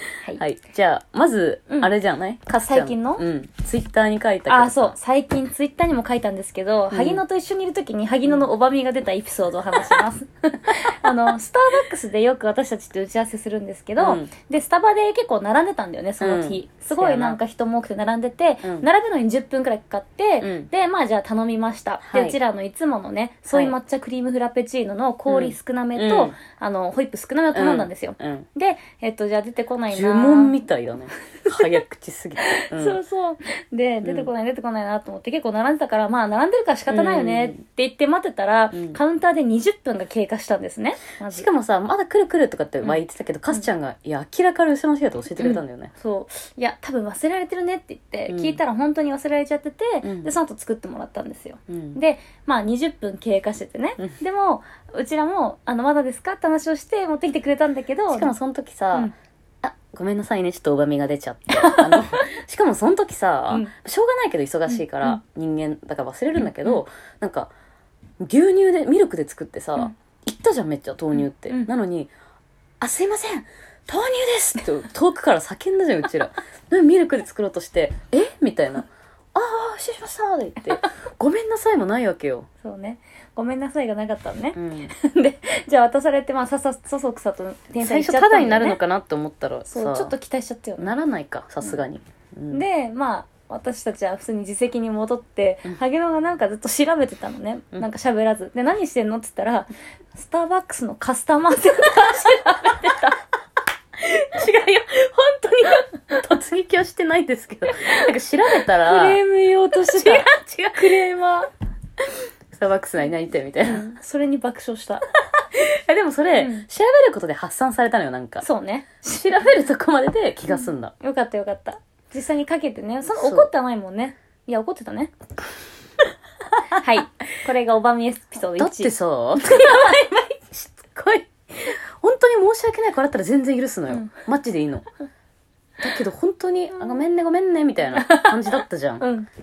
はい。はい。じゃあ、まず、うんあれじゃないかすちゃん。最近のうん。ツイッターに書いたけどあ、そう。。最近ツイッターにも書いたんですけど、うん萩野と一緒にいるときに萩野のおばみが出たエピソードを話し ます。あの、スターバックスでよく私たちと打ち合わせするんですけど、うんで、スタバで結構並んでたんだよね、その日。すごいなんか人も多くて並んでて、うん並ぶのに10分くらいかかって、うんで、まあじゃあ頼みました。はいうで、うちらのいつものね、ソイ抹茶クリームフラペチーノのうん氷少なめと、うんあの、ホイップ少なめを頼んだんですよ。うん。で、えっと、じゃあ出てこないな呪文みたいだね。早口すぎ て。うんそうそう。で、出てこない、出てこないなと思って、結構並んでたから、まあ、並んでるから仕方ないよねって言って待ってたら、うんカウンターで20分が経過したんですね。まずしかもさ、まだ来る来るとかっては言ってたけど、かすちゃんが、いや、明らかに後ろの人だと教えてくれたんだよね。そう。いや、多分忘れられてるねって言って、うん聞いたら本当に忘れられちゃってて、うんで、その後作ってもらったんですよ。うん。で、まあ20分経過しててね。うんでも、うちらも、あの、まだですかって話をして持ってきてくれたんだけど、しかもその時さ、うんあごめんなさいねちょっとおばみが出ちゃってあ のしかもその時さ、うんしょうがないけど忙しいから、人間だから忘れるんだけど、なんか牛乳でミルクで作ってさ、うん言ったじゃんめっちゃ豆乳って、うんなのに「あすいません豆乳です!」って遠くから叫んだじゃんう ちらなミルクで作ろうとして「えみたいな「ああ失礼しました」って言って「ごめんなさい」もないわけよ、そうね。ごめんなさいがなかったのねう。ん、 じゃあ渡されて、まあ、ささ、そそくさと店員さん最に行初っちゃタったんだダよねになるのかなって思ったらさそう、ちょっと期待しちゃったよね。ならないかさすがに、うんでまあ私たちは普通に自席に戻って、うん萩野がなんかずっと調べてたのね、うんなんか喋らずで何してんのって言ったらスターバックスのカスタマーセンター違うよ。本当に突撃はしてないですけど。なんか調べたら、クレ違うーム言おうとし違うて。クレーマースターバックス何々店みたいな。それに爆笑したえ、 でもそれ、うん調べることで発散されたのよ、なんか。調そうねべるとこまでで気が済んだ。よかったよかった実際にかけてねそのそう怒ってはないもんねいや怒ってた ねはいこれがおばみエピソードだ1ってさ、やばいやばい、しつこい。本当に申し訳ないからだったら全然許すのよ。うんマッチでいいの。だけど本当に、うんあごめんねごめんねみたいな感じだったじゃん。うん、